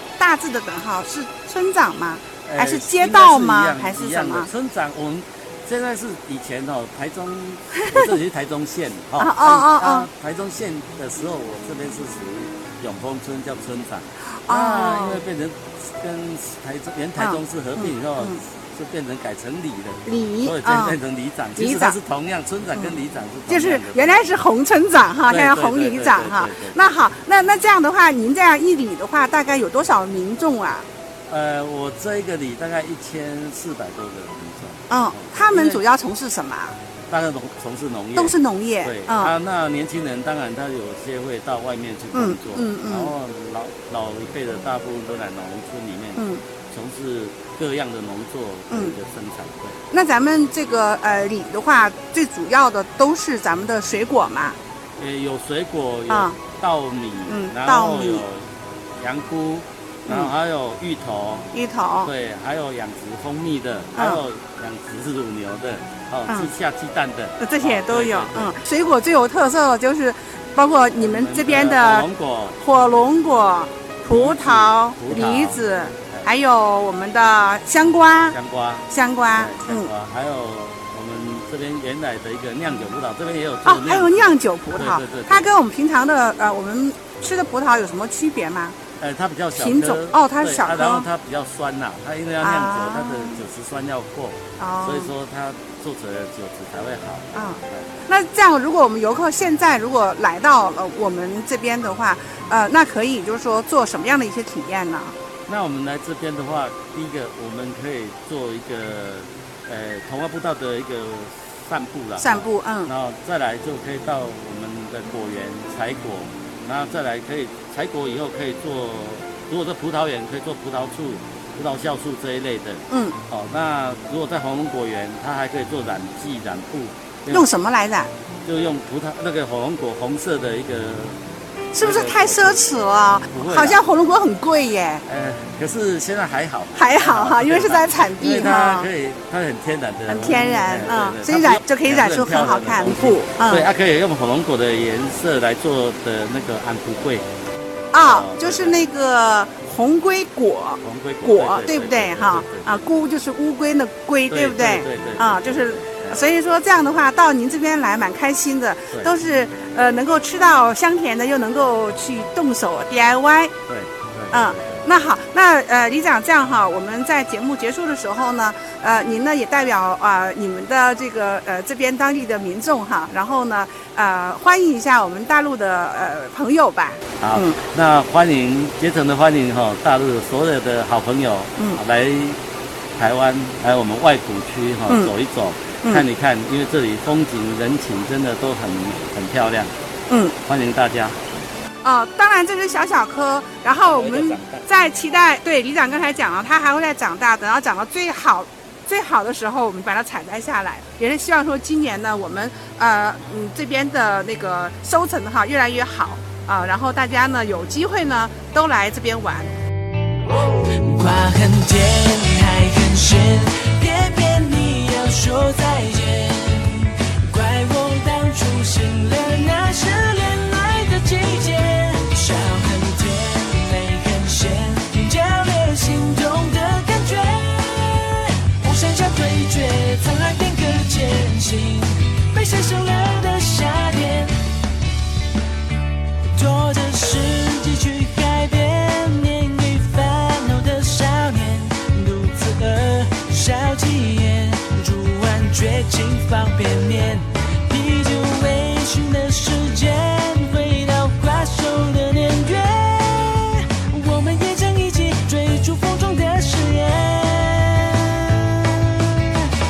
大致的等号是村长吗？呃还是街道吗应该一样还是一样的什么哦村长，我们现在是以前哦，台中，我这里是台 中县哈。哦哦哦啊台中县的时候，我这边是属于永丰村，叫村长。哦啊，因为变成跟台中原台中市合并以后嗯嗯，就变成改成里了。里所以就啊、变成里长，其里实它长嗯是同样，村长跟里长是同就样的是原来是洪村长哈，对现在对洪对里对长对哈对对。那好，那那这样的话，您这样一里的话，大概有多少民众啊？呃，我这一个里大概一千四百多个人种，嗯，他们因为主要从事什么啊？大概从从事农业，都是农业对。嗯啊，那年轻人当然他有些会到外面去工作，嗯嗯嗯然后老老一辈的大部分都在农村里面嗯，从事各样的农作的一个生产。对，那咱们这个呃里的话，最主要的都是咱们的水果嘛。呃，有水果，有嗯啊稻米，嗯然稻后米嗯有羊菇，然后还有芋头，芋头，对，还有养殖蜂蜜的，嗯还有养殖乳牛的，哦，嗯是下鸡蛋的呃，这些也哦都对有对。对嗯，水果最有特色的就是，包括你们嗯这边火的龙果，火龙果、葡萄、葡萄梨子，哎还有我们的香瓜、香瓜，香瓜哎，香嗯。瓜，还有我们这边原来的一个酿酒葡萄，这边也有做哦，还有酿酒葡萄，对对对对它跟我们平常的呃我们吃的葡萄有什么区别吗？呃，它比较小品种颗哦它是对小啊然后颗它比较酸呐，它因为要酿酒啊，它的酒石酸要过，哦，所以说它做出来的酒质才会好。啊、那这样如果我们游客现在如果来到了我们这边的话，呃，那可以就是说做什么样的一些体验呢？那我们来这边的话，第一个我们可以做一个呃童话步道的一个散步啦，散步，嗯，然后再来就可以到我们的果园采果，然后再来可以采果以后可以做，如果在葡萄园可以做葡萄醋、葡萄酵素这一类的。嗯，哦，那如果在红龙果园，它还可以做染剂、染布，因为用什么来染？就用葡萄那个火龙果红色的一个，是不是太奢侈了不会？啦好像火龙果很贵耶，呃，可是现在还好，还好哈，因为是在产因为地它哈可，以，它很天然的，很天然哎，对嗯对，所以它不染用就可以染出很好看的布，对，嗯，它可以用火龙果的颜色来做的那个安图桂啊哦，就是那个红龟果，红龟果，对不对哈？啊，对菇就是乌龟的龟，对不对？对对啊就是所以说这样的话，到您这边来蛮开心的，对都是呃能够吃到香甜的，又能够去动手 DIY。对，嗯嗯，那好，那呃李长这样哈，我们在节目结束的时候呢，呃您呢也代表啊、呃你们的这个呃这边当地的民众哈，然后呢呃欢迎一下我们大陆的呃朋友吧。好嗯，那欢迎竭诚的欢迎哈，大陆所有的好朋友，嗯，来台湾，来我们外埔区哈嗯走一走，嗯看一看，因为这里风景人情真的都很很漂亮，嗯。欢迎大家。哦，当然这是小小颗，然后我还会再们长大在期待。对，李长刚才讲了，它还会再长大，等到长到最好。最好的时候，我们把它采摘下来，也是希望说今年呢，我们呃嗯这边的那个收成哈越来越好啊、然后大家呢有机会呢都来这边玩。瓜很甜，还很咸，偏偏你要说再见。怪我当初信了那是恋爱的季节。笑很甜，泪很咸，交流心动的感觉。无声下对决，沧海变个前行，被谁收留的夏天。拖着世纪去改变，免于烦恼的少年，独自而少气焰，煮碗绝情方便面，啤酒微醺的时间，回到花瘦的年月，我们也将一起追逐风中的誓言。